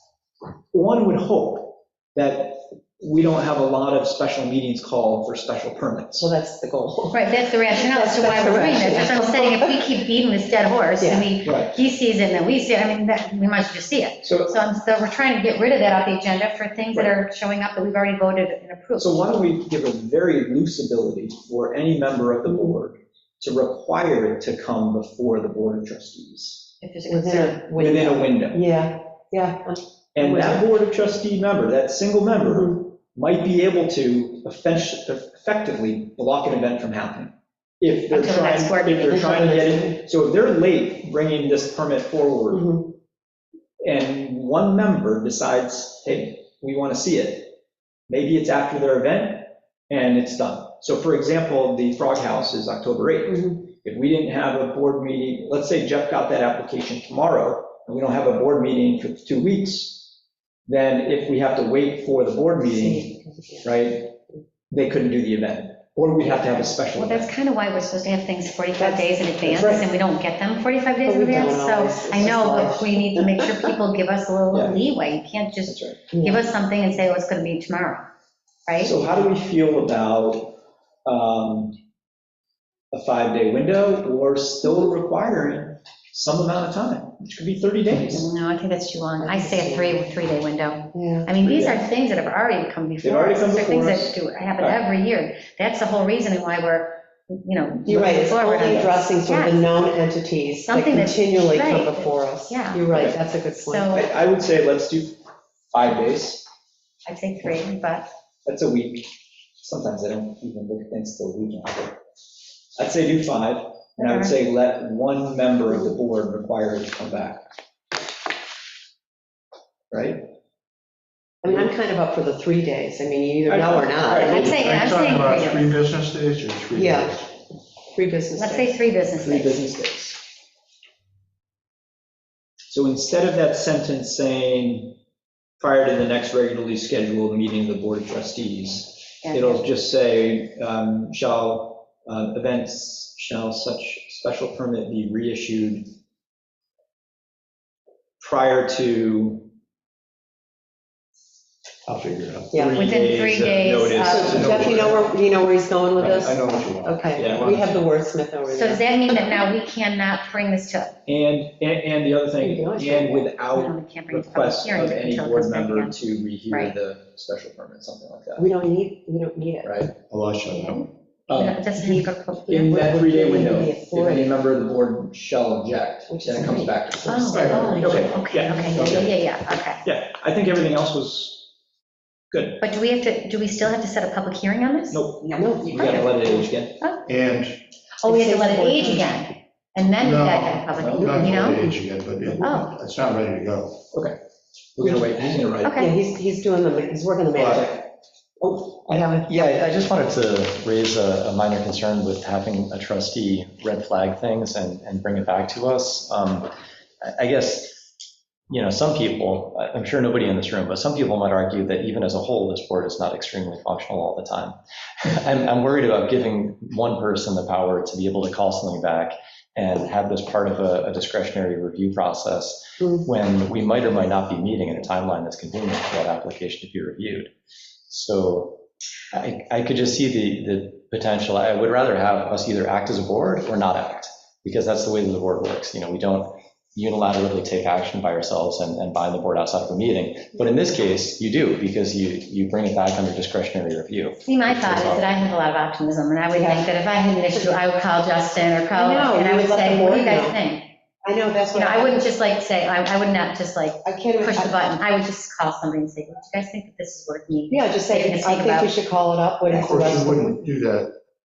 one would hope that we don't have a lot of special meetings called for special permits. Well, that's the goal. Right, that's the rationale, as to why That's the we're doing this. rationale. That's what I'm saying, if we keep beating this dead horse, and we, Right. he sees it and then we see it, I mean, that, we might as well just see it. So, So I'm, so we're trying to get rid of that off the agenda for things that are showing up that we've already voted and approved. so why don't we give a very loose ability for any member of the board to require it to come before the board of trustees If there's a concern. Within a within window. a window? Yeah, yeah. And that board of trustee member, that single member, might be able to effect- effectively block an event from happening. If they're Until the trying, next if board meeting. they're trying to get it, so if they're late bringing this permit forward Mhm. Mm-hmm. and one member decides, hey, we want to see it, maybe it's after their event and it's done. So for example, the Frog House is October Mm-hmm. 8th. Mhm. If we didn't have a board meeting, let's say Jeff got that application tomorrow, and we don't have a board meeting for two weeks, then if we have to wait for the board meeting, right, they couldn't do the event, or we'd have to have a special Well, that's event. kind of why we're supposed to have things 45 days in advance, right. and we don't get them 45 days But in we don't advance, always. so It's I know, just but we need to make sure people give us a little Yeah. leeway. You can't just That's right. give us something and say, oh, it's going to be tomorrow, right? So how do we feel about um, a five-day window, or still requiring some amount of time, which could be 30 days? No, I think that's too long. I say a three, three-day window. Yeah. I mean, these are things that have already come before. already come us. They're before Things us. that do happen every year. That's the whole reason why we're, you know. You're right, it's moving forward on only this. addressing sort of the Yes. known entities that Something that- continually come right. before us. Yeah. You're right, that's a good point. I So I would say let's do five days. I'd say three, but That's a week. Sometimes I don't even look at things till a week after. I'd say do five, and I would say let one member of the board require it to come back. Right? I mean, I'm kind of up for the three days. I mean, you either know or not. I'd say- Are I'd you say talking about three. three business days or three Yeah. days? Three business let's days. say three business Three days. business days. So instead of that sentence saying, prior to the next regularly scheduled meeting of the Board of Trustees, Yeah. it'll just say, um, shall, uh, events, shall such special permit be reissued prior to I'll figure it out. three Yeah. Within three days days of notice. of- So Jeff, you know where, you know where he's going with Right, I know this? what you want. Okay, Yeah. we have the wordsmith over So does there. that mean that now we cannot bring this to, And, and and the other You thing, can always and say- without no, we can't bring it to public request hearing of any until it board comes back member again? to rehear Right. the special permit, something like that, We don't need, we don't need it. right? I'll let you know. Um, It Doesn't need to go to public hearing. In that three-day window, Maybe a if four. any member of the board shall object, Which then is it comes great. back to the Oh, first. Right. oh, Okay, okay, yeah, okay, yeah, okay. yeah, yeah, okay. Yeah, I think everything else was good. But do we have to, do we still have to set a public hearing on this? Nope, No, we you gotta can't. let it age again. And Oh, we have to let it age again, and then we No. got that public, not Oh, you the know? age again, but Oh. it- it's not ready to go. We're gonna wait, he's gonna write. it. Yeah, Okay, he's, he's doing the, he's working the magic. Oh, I have it. Yeah, I just wanted to raise a a minor concern with having a trustee red flag things and, and bring it back to us. Um, I I guess, you know, some people, I- I'm sure nobody in this room, but some people might argue that even as a whole, this board is not extremely functional all the time. I'm, I'm worried about giving one person the power to be able to call something back and have this part of a a discretionary review process Mhm. when we might or might not be meeting in a timeline that's convenient for that application to be reviewed. So I, I could just see the, the potential, I would rather have us either act as a board or not act, because that's the way that the board works, you know, we don't unilaterally take action by ourselves and, and bind the board outside of a meeting, but in this case, you do, because you, you bring it back under discretionary review. see, my thought is that I have a lot of optimism, and I would think that if I had an issue, I would call Justin or call, I know, and I you would would let say, the what do you board guys know. think? I know, that's You what. know, I wouldn't just like say, I, I would not just like I can't. push the I- button, I would just call somebody and say, what do you guys think that this is worth me? Yeah, just say, Taking a I seat think we about- should call it up. What Of is the course, rest you of the? wouldn't do that,